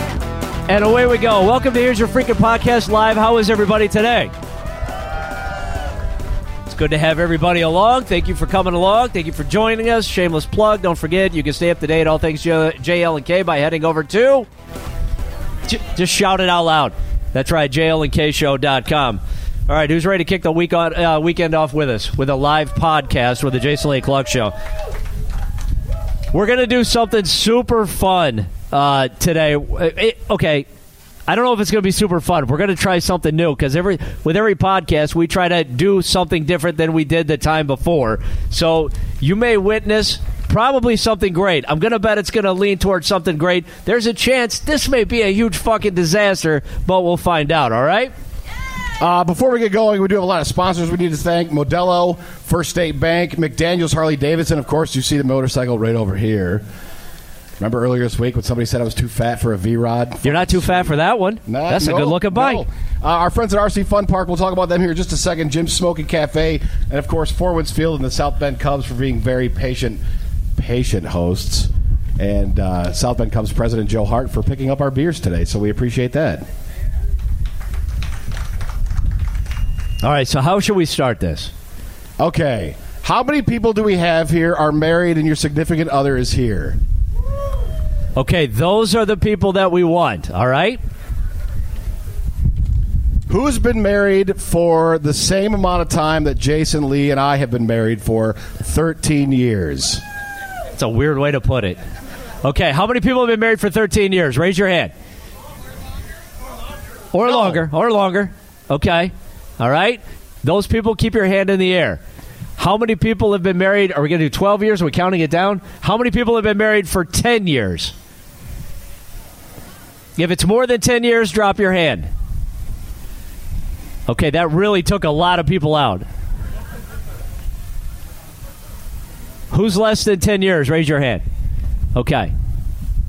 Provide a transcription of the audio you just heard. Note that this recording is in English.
Show. And away we go. Welcome to Here's Your Freaking Podcast Live. How is everybody today? It's good to have everybody along. Thank you for coming along. Thank you for joining us. Shameless plug. Don't forget, you can stay up to date all things J- JL and K by heading over to. J- Just shout it out loud. That's right, jlandkshow.com. All right, who's ready to kick the week on, uh, weekend off with us with a live podcast with the Jason Lee Clark Show? We're gonna do something super fun uh, today. It- okay, I don't know if it's gonna be super fun. We're gonna try something new because every with every podcast we try to do something different than we did the time before. So you may witness probably something great. I'm gonna bet it's gonna lean towards something great. There's a chance this may be a huge fucking disaster, but we'll find out. All right. Uh, before we get going, we do have a lot of sponsors we need to thank Modelo, First State Bank, McDaniels, Harley Davidson. Of course, you see the motorcycle right over here. Remember earlier this week when somebody said I was too fat for a V Rod? You're not too fat for that one. Nah, That's no, a good looking bike. no. Uh, our friends at RC Fun Park, we'll talk about them here in just a second. Jim's Smoking Cafe, and of course, Forwards Field and the South Bend Cubs for being very patient, patient hosts. And uh, South Bend Cubs president Joe Hart for picking up our beers today, so we appreciate that. All right. So how should we start this? Okay. How many people do we have here are married and your significant other is here? Okay, those are the people that we want. All right. Who's been married for the same amount of time that Jason Lee and I have been married for 13 years? It's a weird way to put it. Okay, how many people have been married for 13 years? Raise your hand. Or longer. Or longer. Okay. All right. Those people, keep your hand in the air. How many people have been married? Are we going to do 12 years? Are we counting it down? How many people have been married for 10 years? If it's more than 10 years, drop your hand. Okay, that really took a lot of people out. Who's less than 10 years? Raise your hand. Okay.